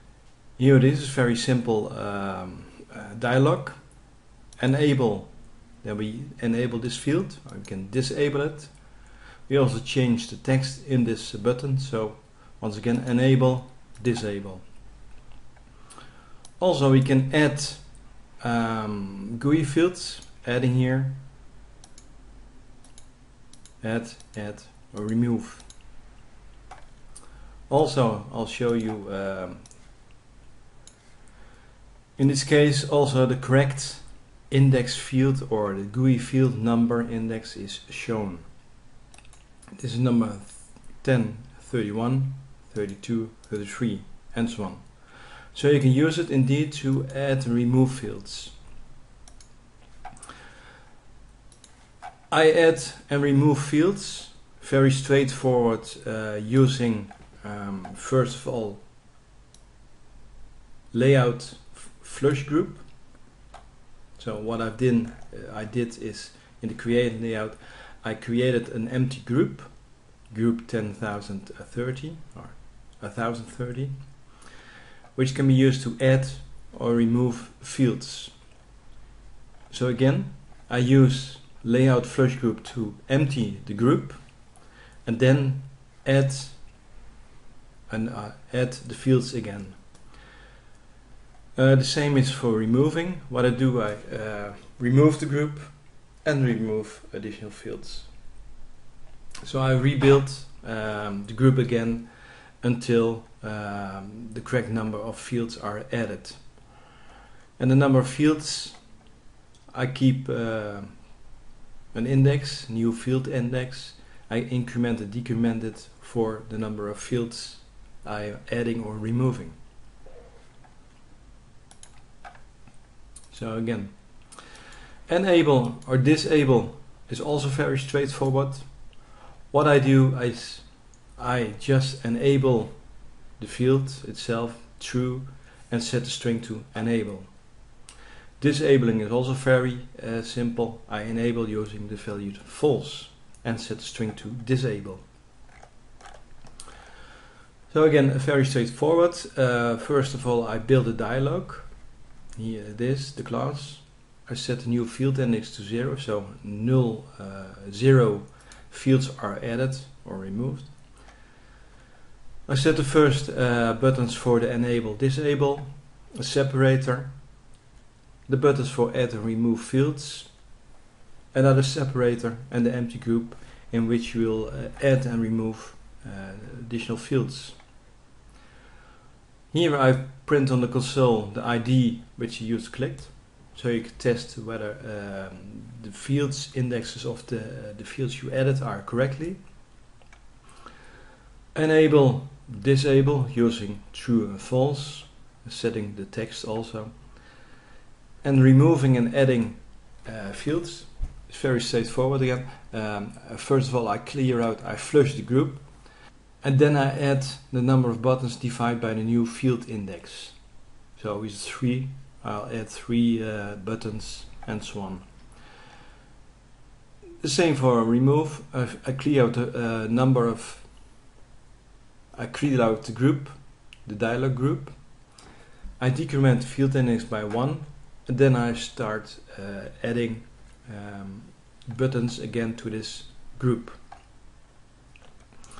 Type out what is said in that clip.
Here this is very simple um, uh, dialog. Enable, then we enable this field, or we can disable it. We also change the text in this button, so once again enable disable. Also we can add um, GUI fields, adding here, add, add or remove. Also I'll show you um, in this case also the correct index field or the GUI field number index is shown. This is number 10, 31, 32, 33 and so on. So you can use it indeed to add and remove fields. I add and remove fields very straightforward uh, using um, first of all layout flush group. So what I've uh, I did is in the create layout I created an empty group, group 10,030 or 1030, which can be used to add or remove fields. So again, I use layout flush group to empty the group and then add and uh, add the fields again. Uh, the same is for removing. What I do, I uh, remove the group and remove additional fields. So I rebuild um, the group again until um, the correct number of fields are added. And the number of fields, I keep uh, an index, new field index. I increment and decrement it for the number of fields I am adding or removing. So again, enable or disable is also very straightforward. What I do is I just enable the field itself true and set the string to enable. Disabling is also very uh, simple. I enable using the value false and set the string to disable. So again, very straightforward. Uh, first of all, I build a dialog. Here it is, the class. I set the new field index to zero, so null, uh, zero fields are added or removed. I set the first uh, buttons for the enable disable, a separator, the buttons for add and remove fields, another separator and the empty group in which you will uh, add and remove uh, additional fields. Here I print on the console the ID which you just clicked so you can test whether um, the fields indexes of the, uh, the fields you added are correctly. Enable disable using true and false, setting the text also. And removing and adding uh, fields is very straightforward again. Um, first of all, I clear out, I flush the group, and then I add the number of buttons divided by the new field index. So with three, I'll add three uh, buttons and so on. The same for remove. I, I clear out a, a number of I create out the group, the dialog group. I decrement field index by one, and then I start uh, adding um, buttons again to this group.